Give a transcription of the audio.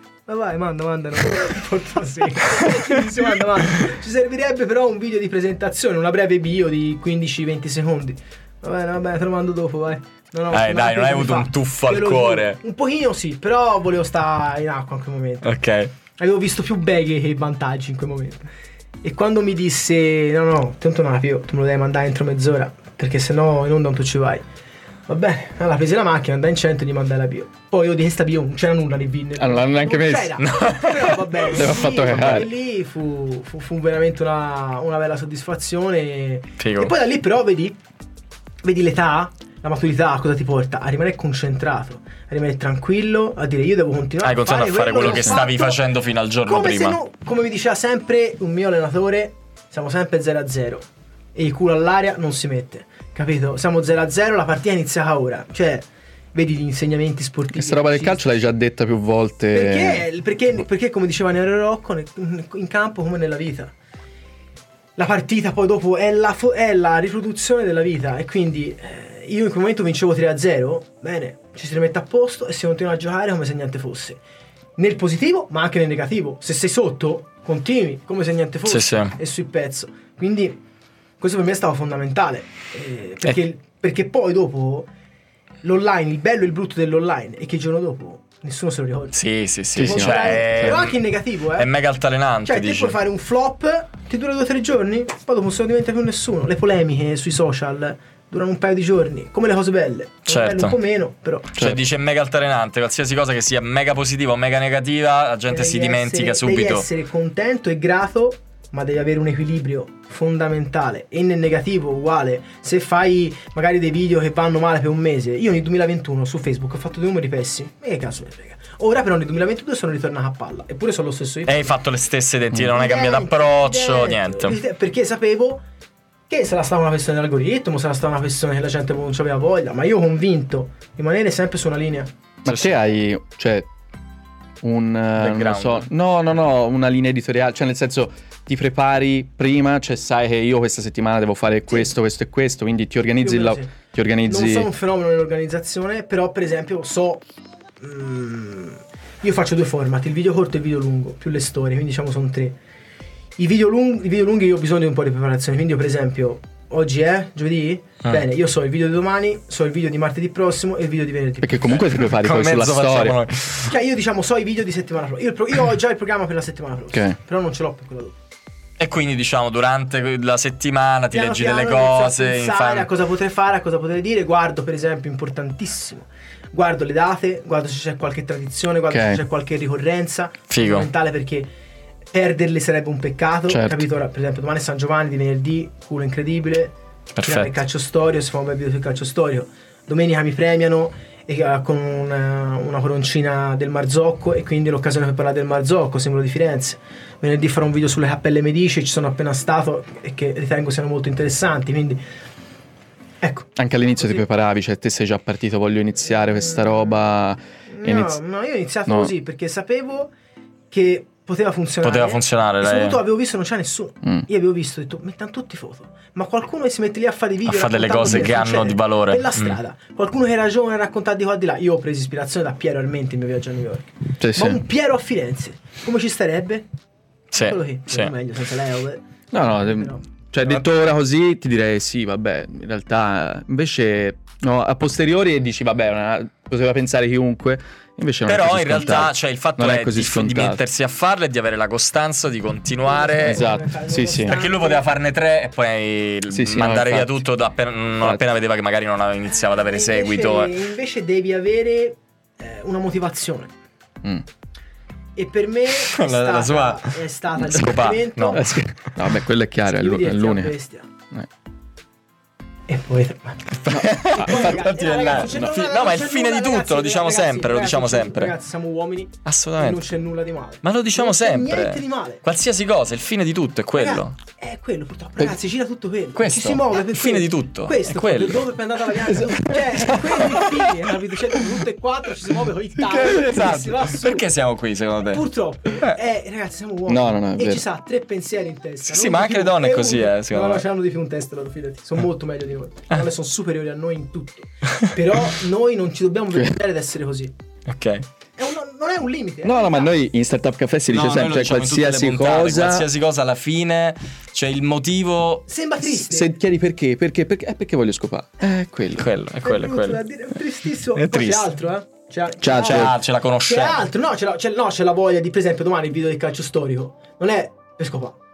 Ma vai, manda, manda. no. Porca miseria. Mi si manda, manda. Ci servirebbe però un video di presentazione, una breve bio di 15-20 secondi. Va bene, va bene, te lo mando dopo, vai. No, no, Eh, no, dai, non hai mi avuto fa. un tuffo al Te lo giuro. cuore. Un pochino sì, però volevo stare in acqua in quel momento. Ok. Avevo visto più beghe che vantaggi in quel momento. E quando mi disse, no, no, tanto non io, tu me lo devi mandare entro mezz'ora, perché sennò in onda non tu ci vai. Va bene, allora presi la macchina, andai in centro e gli mandai la bio. Poi io di questa bio non c'era nulla nel video. Ah, non l'hanno neanche Non messa. c'era. Però va bene. Te l'ha fatto va bene, cagare. Lì fu, fu- fu veramente una, una bella soddisfazione. Figo. E poi da lì però vedi, vedi l'età, la maturità, a cosa ti porta? A rimanere concentrato, a rimanere tranquillo, a dire io devo continuare. Hai continuato a fare quello che ho stavi fatto, facendo fino al giorno come se prima. no- come mi diceva sempre un mio allenatore, siamo sempre 0-0 e il culo all'aria non si mette, capito? Siamo 0-0, la partita è iniziata ora, cioè vedi gli insegnamenti sportivi. Questa roba del calcio l'hai già detta più volte. Perché, perché- Boh. perché, come diceva Nero Rocco, nel- in campo come nella vita. La partita poi dopo è la, fo- è la riproduzione della vita e quindi eh, io in quel momento vincevo 3-0, bene, ci si rimette a posto e si continua a giocare come se niente fosse. Nel positivo ma anche nel negativo. Se sei sotto, continui come se niente fosse Sì, sì. e sul pezzo. Quindi questo per me è stato fondamentale eh, perché, Eh. perché poi dopo l'online, il bello e il brutto dell'online è che il giorno dopo nessuno se lo ricorda. Sì, sì, Sì, sì. sì, cioè, no. è- Però anche in negativo, eh. È mega altalenante, Cioè, te dici. puoi fare un flop, ti dura due o tre giorni, poi dopo non se lo diventa più nessuno. Le polemiche sui social durano un paio di giorni, come le cose belle. Le cose Certo. belle Un po' meno, però. Cioè, dice mega altalenante, qualsiasi cosa che sia mega positiva o mega negativa, la gente Devi si dimentica essere- Devi subito. essere contento e grato, ma devi avere un equilibrio fondamentale. E nel negativo uguale. Se fai magari dei video che vanno male per un mese, io nel 2021 su Facebook ho fatto dei numeri pessimi. E che cazzo ne frega. Ora però nel 2022 sono ritornato a palla, eppure sono lo stesso io. Mm. E hai fatto le stesse identiche, non hai Niente, cambiato approccio, niente. niente. Perché sapevo Che sarà stata una questione dell'algoritmo, sarà stata una questione che la gente non aveva voglia, ma io convinto di rimanere sempre su una linea. Ma te hai, cioè, un... eh, Non lo Background. so, no, no, no, una linea editoriale, cioè nel senso ti prepari prima, cioè sai che io questa settimana devo fare questo, questo e questo, quindi ti organizzi... Più o La... meno sì. Ti Non organizzi... sono un fenomeno nell'organizzazione, però per esempio so... mm, io faccio due format, il video corto e il video lungo, più le storie, quindi diciamo sono tre. I video, lung- i video lunghi io ho bisogno di un po' di preparazione, quindi io per esempio oggi è giovedì, Ah. bene, io so il video di domani, so il video di martedì prossimo e il video di venerdì. Perché comunque ti prepari Come poi Ah, sulla mezzo facciamo storia. noi. Cioè io diciamo so i video di settimana prossima, io, il pro- io ho già il programma per la settimana prossima, Ok. però non ce l'ho per quella dopo. E quindi diciamo durante la settimana ti Piano leggi piano delle inizio a cose, pensare infan- a cosa potrei fare, a cosa potrei dire, guardo per esempio, importantissimo, guardo le date, guardo se c'è qualche tradizione, guardo Ok. se c'è qualche ricorrenza, Figo. fondamentale perché perderle sarebbe un peccato, Certo. capito? Ora, per esempio domani è San Giovanni, di venerdì, culo incredibile, finale Perfetto. il calcio storio, si fa un bel video sul calcio storio, domenica mi premiano e, eh, con una, una coroncina del Marzocco e quindi l'occasione per parlare del Marzocco, simbolo di Firenze. Venerdì farò un video sulle cappelle medici, ci sono appena stato e che ritengo siano molto interessanti, quindi ecco. Eh, Anche all'inizio ti Così. preparavi, cioè te sei già partito, voglio iniziare questa roba. No, Iniz- no, io ho iniziato no. così perché sapevo che poteva funzionare. Poteva funzionare, E dai. soprattutto avevo visto non c'è nessuno. Mm. Io avevo visto, ho detto, mettiamo tutti foto. Ma qualcuno che si mette lì a fare i video. A fare delle raccontando cose quello che hanno succede di valore. Per la Mm. strada. Qualcuno che ragiona e racconta di qua e di là. Io ho preso ispirazione da Piero Armenti il mio viaggio a New York. Eh, Cioè, Ma sì. un Piero a Firenze, come ci starebbe? Sì, Quello lì, sì. meglio, senza Leo. eh. No, no, ehm, Però- cioè detto ora così ti direi sì, vabbè, in realtà invece no, a posteriori dici vabbè, una- poteva pensare chiunque, invece non è Però così in realtà scontato. cioè, il fatto Non è, è così di, di scontato. mettersi a farlo e di avere la costanza di continuare. Esatto. sì, sì. Perché lui poteva farne tre e poi l- Sì, sì, mandare no, via infatti. tutto da appena, non Infatti. appena vedeva che magari non aveva- iniziava ad avere Invece- seguito. eh. Invece devi avere eh, una motivazione. Mm. E per me è La- stata, la sua- è stata il Scopà, riferimento- no. Eh, sì. No, vabbè, quello è chiaro, è l'u- è Scriverti a l'unica. bestia. Eh. E poi Ah, infatti- infatti è là. No, fi- no, ma il fine di tutto, lo diciamo sempre, lo diciamo sempre. Ragazzi, siamo uomini Ah, e non Assolutamente. c'è nulla di male. Ma lo diciamo Non c'è sempre. Niente di male. Qualsiasi cosa, il fine di tutto è quello. Ragazzi, È quello purtroppo. Ragazzi, gira tutto quello. Questo. Ci si muove per Il fine quello. di tutto, Questo è quello. Dove è andata la piazza? Cioè, quello è il fine, capito? Cioè, tutto e quattro ci si muove con i tavoli. si va Esatto. su. Perché siamo qui secondo te? Purtroppo, eh, ragazzi, siamo uomini. No, no, no, è e vero. ci sa tre pensieri in testa. Sì, non ma di anche più. le donne E così, uno- eh, no, secondo me. Eh. No, ce l'hanno di più in testa, loro fidati. Sono molto meglio di noi. Le donne sono superiori a noi in tutto. Però noi non ci dobbiamo vergognare di essere così. Ok. È un- non è un limite. eh. No, no, ma noi in Startup Café si dice No, noi lo sempre cioè, diciamo in tutte le qualsiasi puntate, cosa Qualsiasi cosa alla fine, cioè il motivo. Sembra triste. se chiedi perché, perché, perché, eh, perché voglio scopare. Eh, quello. Quello, è quello, è brutto quello. da dire, È tristissimo. È Poi triste. C'è altro, eh? C'è, C'è- C'è, c'è, altro. ce la c'è conosciamo. altro. No c'è, la, c'è, no, c'è la voglia di, per esempio, domani il video del calcio storico. Non è per scopare.